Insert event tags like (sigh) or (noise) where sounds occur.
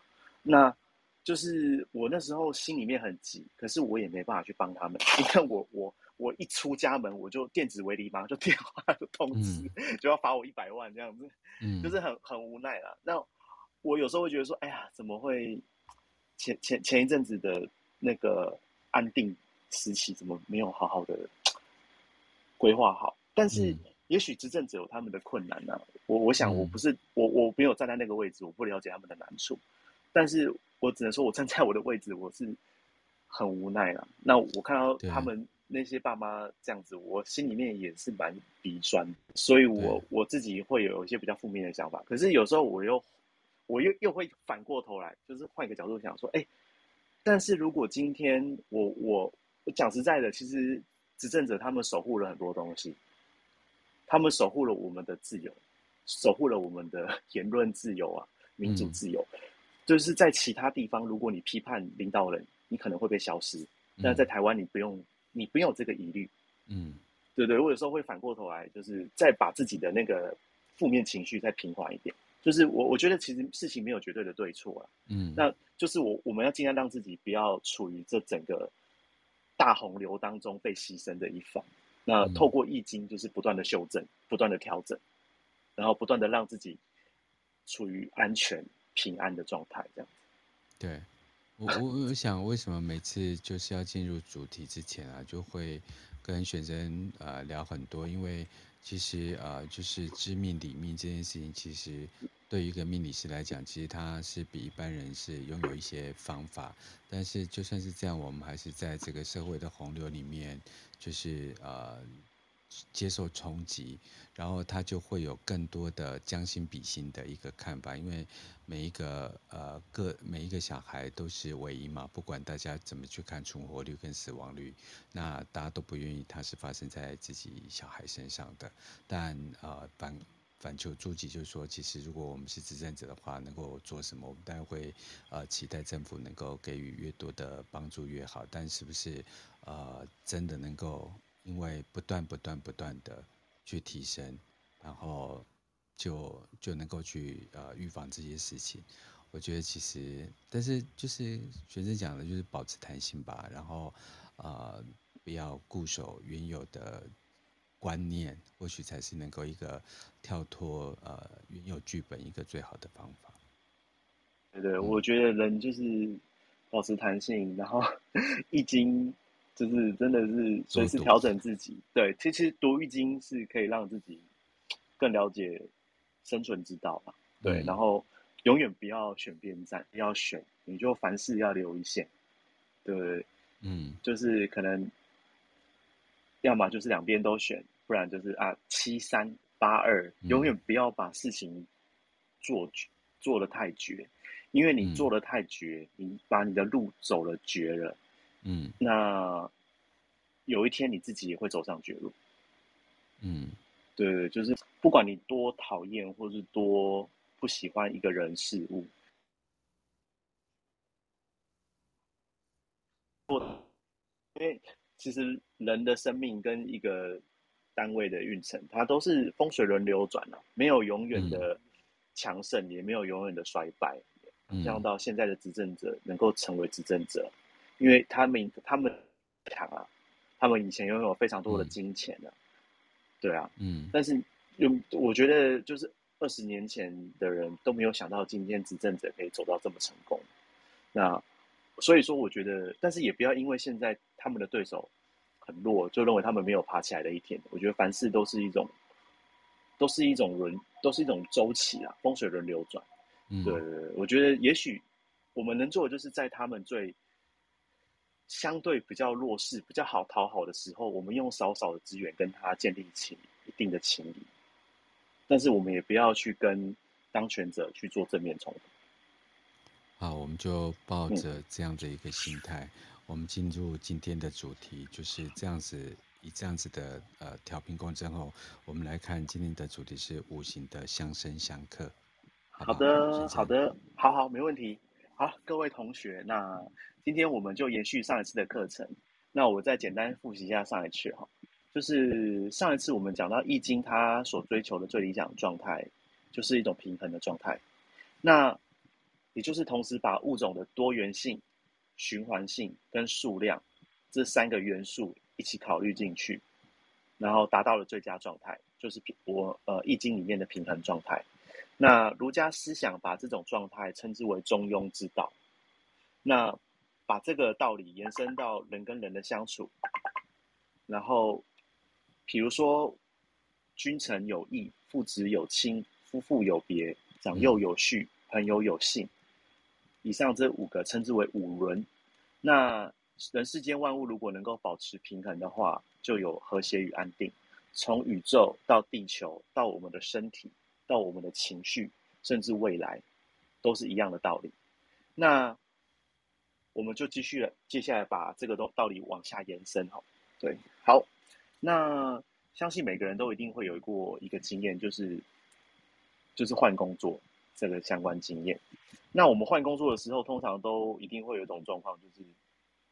那就是我那时候心里面很急，可是我也没办法去帮他们。你看我我我一出家门，我就电子围篱嘛，就 (laughs) 电话就通知，嗯、就要罚我一百万这样子，嗯，就是很很无奈啦。那。我有时候会觉得说，哎呀，怎么会前前前一阵子的那个安定时期，怎么没有好好的规划好？但是，也许执政者有他们的困难呢、啊。我我想，我不是我我没有站在那个位置，我不了解他们的难处。但是我只能说，我站在我的位置，我是很无奈了。那我看到他们那些爸妈这样子，我心里面也是蛮鼻酸。所以我我自己会有一些比较负面的想法。可是有时候我又。我又又会反过头来，就是换一个角度想说，哎，但是如果今天我我讲实在的，其实执政者他们守护了很多东西，他们守护了我们的自由，守护了我们的 (laughs) 言论自由啊，民主自由，嗯、就是在其他地方，如果你批判领导人，你可能会被消失，但在台湾你不用，你不用这个疑虑，嗯，对对，我有时候会反过头来，就是再把自己的那个负面情绪再平缓一点。就是我，我觉得其实事情没有绝对的对错啊。嗯，那就是我我们要尽量让自己不要处于这整个大洪流当中被牺牲的一方。那透过易经，就是不断的修正，不断的调整，然后不断的让自己处于安全平安的状态，这样子。对，我我我想，为什么每次就是要进入主题之前啊，就会跟学生呃聊很多，因为。其实啊、呃，就是知命理命这件事情，其实对于一个命理师来讲，其实他是比一般人是拥有一些方法。但是就算是这样，我们还是在这个社会的洪流里面，就是呃。接受冲击，然后他就会有更多的将心比心的一个看法，因为每一个呃个每一个小孩都是唯一嘛，不管大家怎么去看存活率跟死亡率，那大家都不愿意它是发生在自己小孩身上的。但呃反反求诸己，就是说，其实如果我们是执政者的话，能够做什么，我们当然会呃期待政府能够给予越多的帮助越好。但是不是呃真的能够？因为不断不断不断的去提升，然后就就能够去呃预防这些事情。我觉得其实，但是就是学生讲的，就是保持弹性吧，然后呃不要固守原有的观念，或许才是能够一个跳脱呃原有剧本一个最好的方法。对对，我觉得人就是保持弹性，然后 (laughs) 易经。就是真的是随时调整自己，对，其实读易经是可以让自己更了解生存之道吧，对，嗯、然后永远不要选边站，要选，你就凡事要留一线，对，嗯，就是可能，要么就是两边都选，不然就是啊七三八二，永远不要把事情做做的太绝，因为你做的太绝，嗯、你把你的路走了绝了。嗯，那有一天你自己也会走上绝路。嗯，对对，就是不管你多讨厌或是多不喜欢一个人事物，因为其实人的生命跟一个单位的运程，它都是风水轮流转啊，没有永远的强盛，嗯、也没有永远的衰败。像到现在的执政者能够成为执政者，因为他们他们强啊，他们以前拥有非常多的金钱啊，嗯、对啊，嗯，但是有我觉得就是二十年前的人都没有想到今天执政者可以走到这么成功，那所以说我觉得，但是也不要因为现在他们的对手很弱，就认为他们没有爬起来的一天。我觉得凡事都是一种，都是一种轮，都是一种周期啊，风水轮流转。对对对，我觉得也许我们能做的，就是在他们最相对比较弱势、比较好讨好的时候，我们用少少的资源跟他建立起一定的情谊。但是我们也不要去跟当权者去做正面冲突。好，我们就抱着这样的一个心态，嗯、我们进入今天的主题，就是这样子，以这样子的呃调频共振后，我们来看今天的主题是五行的相生相克。好的，好的，好好，没问题。好，各位同学，那今天我们就延续上一次的课程。那我再简单复习一下上一次哈，就是上一次我们讲到《易经》，它所追求的最理想状态，就是一种平衡的状态。那也就是同时把物种的多元性、循环性跟数量这三个元素一起考虑进去，然后达到了最佳状态，就是平我呃《易经》里面的平衡状态。那儒家思想把这种状态称之为中庸之道。那把这个道理延伸到人跟人的相处，然后，比如说，君臣有义，父子有亲，夫妇有别，长幼有序，朋友有信。以上这五个称之为五伦。那人世间万物如果能够保持平衡的话，就有和谐与安定。从宇宙到地球，到我们的身体。到我们的情绪，甚至未来，都是一样的道理。那我们就继续，接下来把这个道道理往下延伸哈。对，好，那相信每个人都一定会有过一个经验，就是就是换工作这个相关经验。那我们换工作的时候，通常都一定会有一种状况，就是